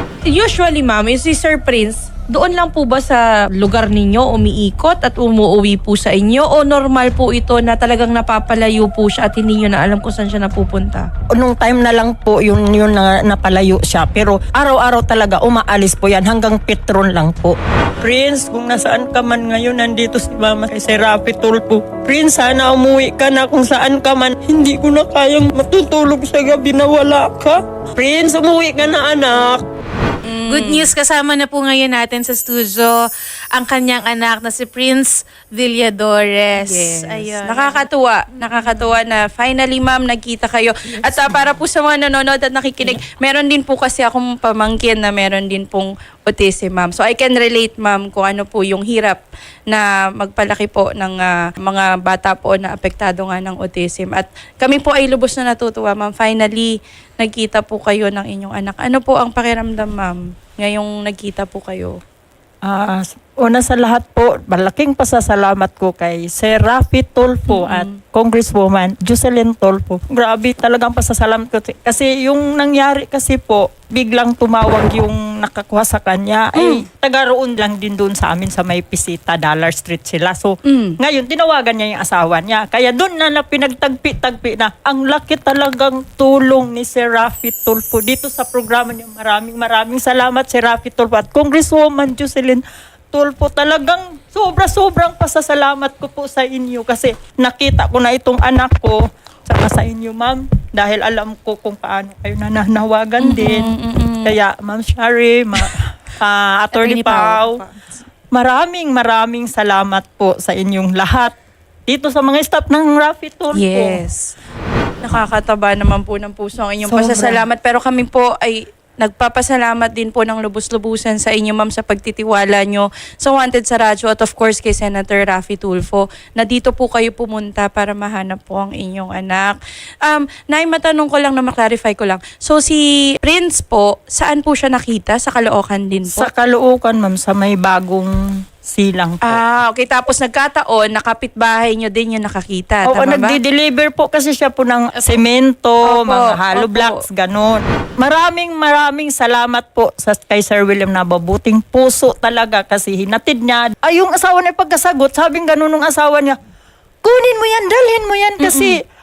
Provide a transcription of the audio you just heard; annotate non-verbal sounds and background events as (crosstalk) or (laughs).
Usually, ma'am, yung si Sir Prince, doon lang po ba sa lugar ninyo umiikot at umuuwi po sa inyo? O normal po ito na talagang napapalayo po siya at hindi nyo na alam kung saan siya napupunta? Nung time na lang po yun, yun na napalayo siya. Pero araw-araw talaga umaalis po yan hanggang Petron lang po. Prince, kung nasaan ka man ngayon, nandito si Mama kay Serapi Tulpo. Prince, sana umuwi ka na kung saan ka man. Hindi ko na kayang matutulog sa gabi na wala ka. Prince, umuwi ka na anak. Good news, kasama na po ngayon natin sa studio ang kanyang anak na si Prince Villadores. Ayun. Nakakatuwa. Nakakatuwa na finally, ma'am, nagkita kayo. At ah, para po sa mga nanonood at nakikinig, meron din po kasi akong pamangkin na meron din pong autism, ma'am. So I can relate, ma'am, kung ano po yung hirap na magpalaki po ng ah, mga bata po na apektado nga ng autism. At kami po ay lubos na natutuwa, ma'am. Finally, nagkita po kayo ng inyong anak. Ano po ang pakiramdam, ma'am, ngayong nagkita po kayo? Ah, una sa lahat po, malaking pasasalamat ko kay Sir Rafi Tulfo at Congresswoman Jocelyn Tulfo. Grabe talagang pasasalamat ko. Kasi yung nangyari kasi po, biglang tumawag yung nakakuha sa kanya. Ay, taga roon lang din doon sa amin sa may Pisita, Dollar Street sila. So, Mm. ngayon, tinawagan niya yung asawa niya. Kaya doon na na pinagtagpi-tagpi na ang laki talagang tulong ni Sir Rafi Tulfo dito sa programa niya. Maraming maraming salamat Sir Rafi Tulfo at Congresswoman Jocelyn Tulfo. Talagang sobra-sobrang pasasalamat ko po sa inyo kasi nakita ko na itong anak ko saka sa inyo, ma'am. Dahil alam ko kung paano kayo nananawagan din. Kaya, Ma'am Shari, ma, (laughs) ah, Attorney. Pau, Maraming maraming salamat po sa inyong lahat. Dito sa mga staff ng Rafi Tulfo. Yes. Nakakataba naman po ng puso ang inyong Sobra. pasasalamat. Pero kami po ay nagpapasalamat din po ng lubos-lubusan sa inyo, ma'am, sa pagtitiwala nyo sa Wanted sa Radyo at of course kay Senator Raffy Tulfo na dito po kayo pumunta para mahanap po ang inyong anak. Um, Nay, matanong ko lang na maklarify ko lang. So si Prince po, saan po siya nakita? Sa Caloocan din po? Sa Caloocan, ma'am, sa may bagong silang po. Ah, okay. Tapos nagkataon, nakapitbahay nyo din yung nakakita. Oo, tama ba? nagdi-deliver po kasi siya po ng semento, Opo, mga hollow opo. blocks, ganun. Maraming maraming salamat po sa kay Sir William na mabuting puso talaga kasi hinatid niya. Ay, yung asawa niya pagkasagot, sabing ganun ng asawa niya, kunin mo yan, dalhin mo yan kasi